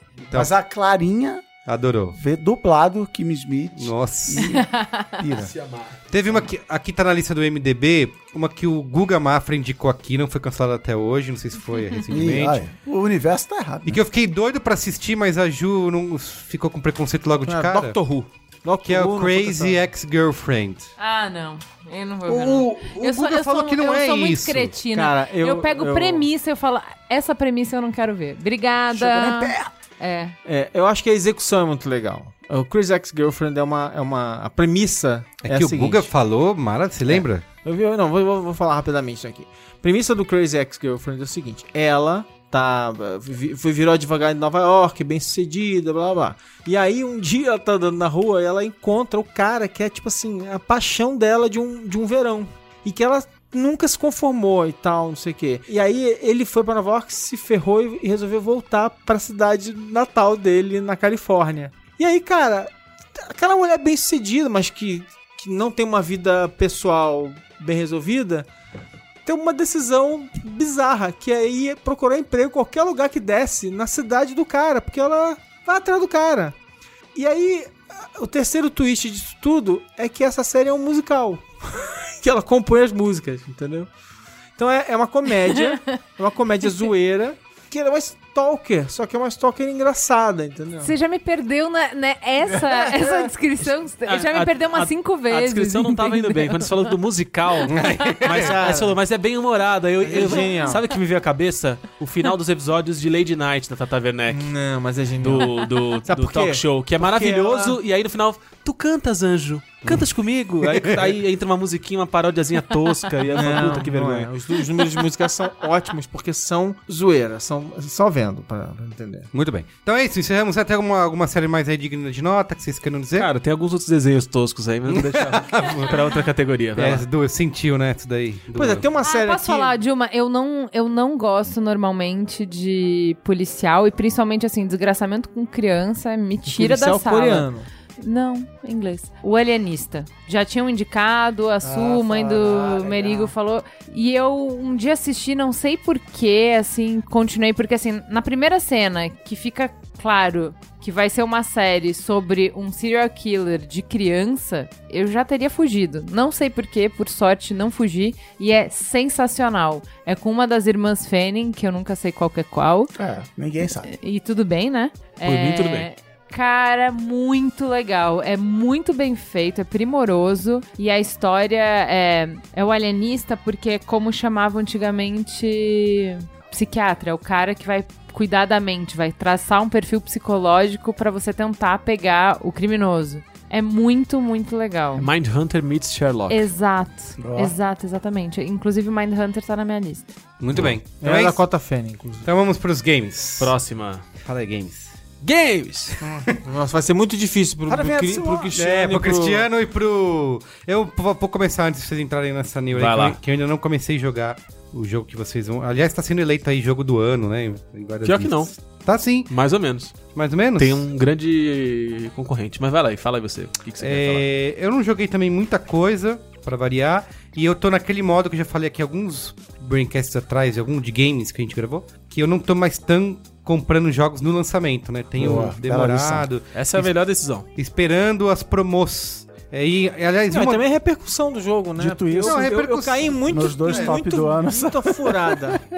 Então. Mas a Clarinha Adorou. vê dublado Kim Smith. Nossa. Pira. Teve uma que. Aqui tá na lista do MDB, uma que o Guga Mafra indicou aqui, não foi cancelada até hoje, não sei se foi Ih, recentemente. olha, o universo tá errado. E que eu fiquei doido pra assistir, mas a Ju não ficou com preconceito logo de É, cara. Doctor Who. Que é o Crazy Ex-Girlfriend. Ah, não. Eu não vou ver. não. O, o eu sou, Guga eu falou sou, que não eu é sou muito isso. cretina. Cara, eu- eu, pego eu- premissa e eu falo, essa premissa eu não quero ver. Obrigada. É. É, eu acho que a execução é muito legal. O Chris X Girlfriend é uma, é uma. A premissa é, É que a o Guga seguinte. falou, Mara, você lembra? Eu vi, não, vou, vou- vou falar rapidamente isso aqui. Premissa do Crazy Ex-Girlfriend é o seguinte: ela tá. vi- Foi virou devagar em Nova York, bem sucedida, blá blá blá. E aí um dia ela tá andando na rua e ela encontra o cara que é tipo assim, a paixão dela de um, de um verão. E que ela nunca se conformou e tal, não sei o quê. E aí ele foi pra Nova York, se ferrou e e resolveu voltar pra cidade natal dele, na Califórnia. E aí, cara, aquela mulher bem sucedida, mas que, que não tem uma vida pessoal bem resolvida, tem uma decisão bizarra, que é ir procurar emprego em qualquer lugar que desse na cidade do cara, porque ela vai atrás do cara. E aí, a- o terceiro twist disso tudo é que essa série é um musical. que ela compõe as músicas, entendeu? Então é, é uma comédia, é uma comédia zoeira, que ela é uma stalker, só que é uma stalker engraçada, entendeu? Você já me perdeu na, né, essa, essa descrição. Você já A- me a- perdeu umas a- cinco vezes. A descrição não tava indo bem. Quando você falou do musical, mas, Cara. aí você falou, mas é bem humorado. Eu, eu- genial. sabe o que me veio à cabeça? O final dos episódios de Lady Night da Tata Werneck. Não, mas é genial. Do, do, Sabe do por quê? talk show, que é maravilhoso, e aí no final, tu cantas, anjo, Hum. cantas comigo. Aí, aí entra uma musiquinha, uma paródiazinha tosca, e eu falo, puta que não vergonha. é. Os, os números de música são ótimos porque são zoeira, são só vendo pra pra entender. Muito bem. Então é isso, encerramos até alguma, alguma série mais aí digna de nota que vocês queiram dizer. Cara, tem alguns outros desenhos toscos aí, mas vou deixar Ah, pra outra categoria. vai é, lá. Du, sentiu, né, isso daí. Du. Pois é, tem uma série Ah, posso aqui. falar, Dilma? Eu não, eu não gosto normalmente de policial e principalmente assim, desgraçamento com criança me tira da policial sala. coreano. Não, em inglês. O Alienista. Já tinham indicado, a Su, Ah, mãe do falaram, ah, legal. Merigo, falou. E eu um dia assisti, não sei porquê, assim, continuei, porque assim, na primeira cena, que fica claro que vai ser uma série sobre um serial killer de criança, eu já teria fugido. Não sei porquê, por sorte, não fugi. E é sensacional. É com uma das irmãs Fanning, que eu nunca sei qual que é qual. É, ninguém sabe. E tudo bem, né? É, Por mim, tudo bem. Cara, muito legal. É muito bem feito, é primoroso. E a história é, é o alienista, porque é como chamava antigamente psiquiatra. É o cara que vai cuidar da mente, vai traçar um perfil psicológico pra você tentar pegar o criminoso. É muito, muito É é. legal. Mindhunter meets Sherlock. É. Exato, Ó. exato, exatamente. Inclusive, Mindhunter tá na minha lista. Muito bem. Então, É é da isso. Cota Fênix, inclusive. então vamos pros games. Próxima. Fala aí, games. Games! Nossa, vai ser muito difícil pro, Cara, pro, vem Cri- assim, pro ó. Cristiano. É, e pro Cristiano e pro. Eu vou vou começar antes de vocês entrarem nessa neura Vai aí, lá. que eu- que eu ainda não comecei a jogar o jogo que vocês vão. Aliás, tá sendo eleito aí jogo do ano, né? em- em várias Pior que listas. Tá sim, Mais ou menos. mais ou menos. Tem um grande concorrente. Mas vai lá e fala aí você. O que, que você quer falar? É, eu não joguei também muita coisa, pra variar. E eu tô naquele modo que eu já falei aqui alguns braincasts atrás, algum de games que a gente gravou, que eu não tô mais tão comprando jogos no lançamento, né? Tenho Boa, bela demorado, Essa é a Isso. melhor decisão. esperando as promos. É, e, aliás, Não, e uma- também é repercussão do jogo, né? Dito Porque isso- eu, Não, eu- eu, repercussão. caí em muito, Nos dois muito, top do ano. muita furada.